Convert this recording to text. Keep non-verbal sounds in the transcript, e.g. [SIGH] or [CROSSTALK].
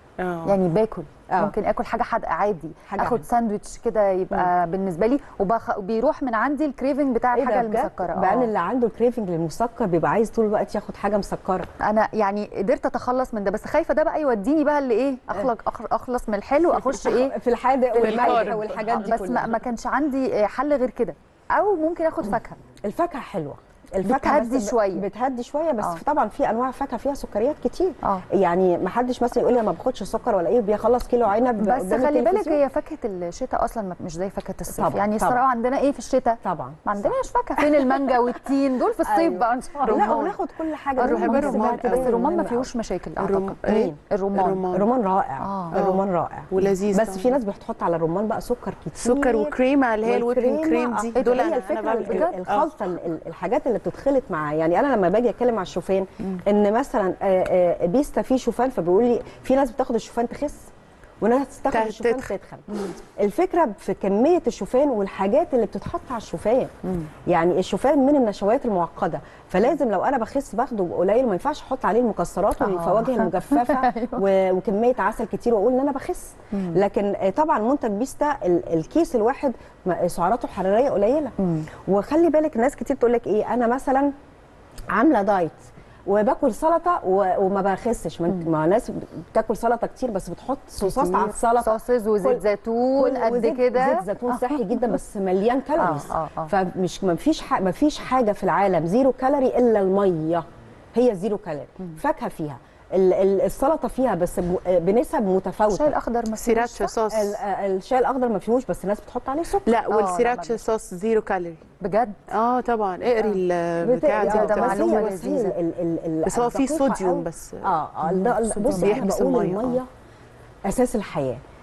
آه. يعني باكل. آه. ممكن آكل حاجة حادقه عادي. حاجة آخد عادي. ساندوتش كده يبقى بالنسبة لي وبخ... وبيروح من عندي الكريفنج بتاع ده الحاجة بجد؟ المسكرة. بقى آه. اللي عنده الكريفنج للمسكر بيبقى عايز طول الوقت ياخد حاجة مسكرة. أنا يعني قدرت أتخلص من ده بس خايفة ده بقى يوديني بقى اللي إيه اخلق أخ- أخلص من الحلو أخش إيه؟ في الحادق والملح. والحاجات دي بس ما, ما كانش عندي حل غير كده. أو ممكن آخد فاكهة. الفاكهة حلوة. الفاكهة بتهدي شوية. بتهدي شوية بس آه. طبعا في أنواع فاكهة فيها سكريات كتير. آه. يعني ما حدش مثلا يقول لي ما باخدش سكر ولا إيه بيخلص كيلو عنب بس خلي بالك. هي فاكهة الشتاء أصلا مش زي فاكهة الصيف. طبعاً، يعني. الصراحه عندنا إيه في الشتاء؟ طبعا ما عندناش فاكهة. فين المانجا والتين؟ دول في الصيف أيوة. بقى ان شاء لا وناخد كل حاجة. الرمان بس الرمان. الرمان ما فيهوش مشاكل. أعتقد. إيه؟ الرمان أوي. الرمان رائع. آه. الرمان رائع. ولذيذ بس. في ناس بتحط على الرمان بقى سكر كتير. سكر وكريمة اللي هي الويبنج كريم دي. آه، دول أنا الفكرة الخلطة ال- ال- الحاجات اللي بتتخلط معاه. يعني أنا لما باجي أتكلم مع الشوفان إن مثلا آه، آه، بيستا فيه شوفان فبيقول لي في ناس بتاخد الشوفان تخس. وناس تاخد تخ- الشوفان. تتخن الفكرة في كمية الشوفان والحاجات اللي بتتحط على الشوفان. يعني الشوفان من النشويات المعقدة. فلازم لو أنا بخس باخده قليل ما ينفعش أحط عليه المكسرات آه. والفواكه [LAUGHS] المجففة و- وكمية عسل كتير وأقول إن أنا بخس. لكن طبعا منتج بيستا ال- الكيس الواحد سعراته الحراريه قليلة. وخلي بالك ناس كتير تقول لك إيه أنا مثلا عاملة دايت. وباكل سلطة وما بخسش ما ناس بتاكل سلطة كتير بس بتحط صوصات على السلطة. صوصز وزيت زيتون قد كده. زيت زيتون صحي جدا بس مليان كالوريز [LAUGHS] آه، آه. فمش ما فيش. ما فيش حاجة في العالم زيرو كالوري إلا المية. هي زيرو كالوري فاكهة فيها. السلطة فيها بس بنسب متفاوتة. الشاي الأخضر ما سيراتشا فيهوش صوص. ال- الشاي الأخضر ما فيهوش بس الناس بتحط عليه سكر. لا والسيراتشا ما صوص زيرو كالوري. بجد؟ آه طبعا. اقري البتاع بتاع دي ده معلومة هي بس هو فيه صوديوم. بس. آه آه أنا بيحبس المية. أساس الحياة.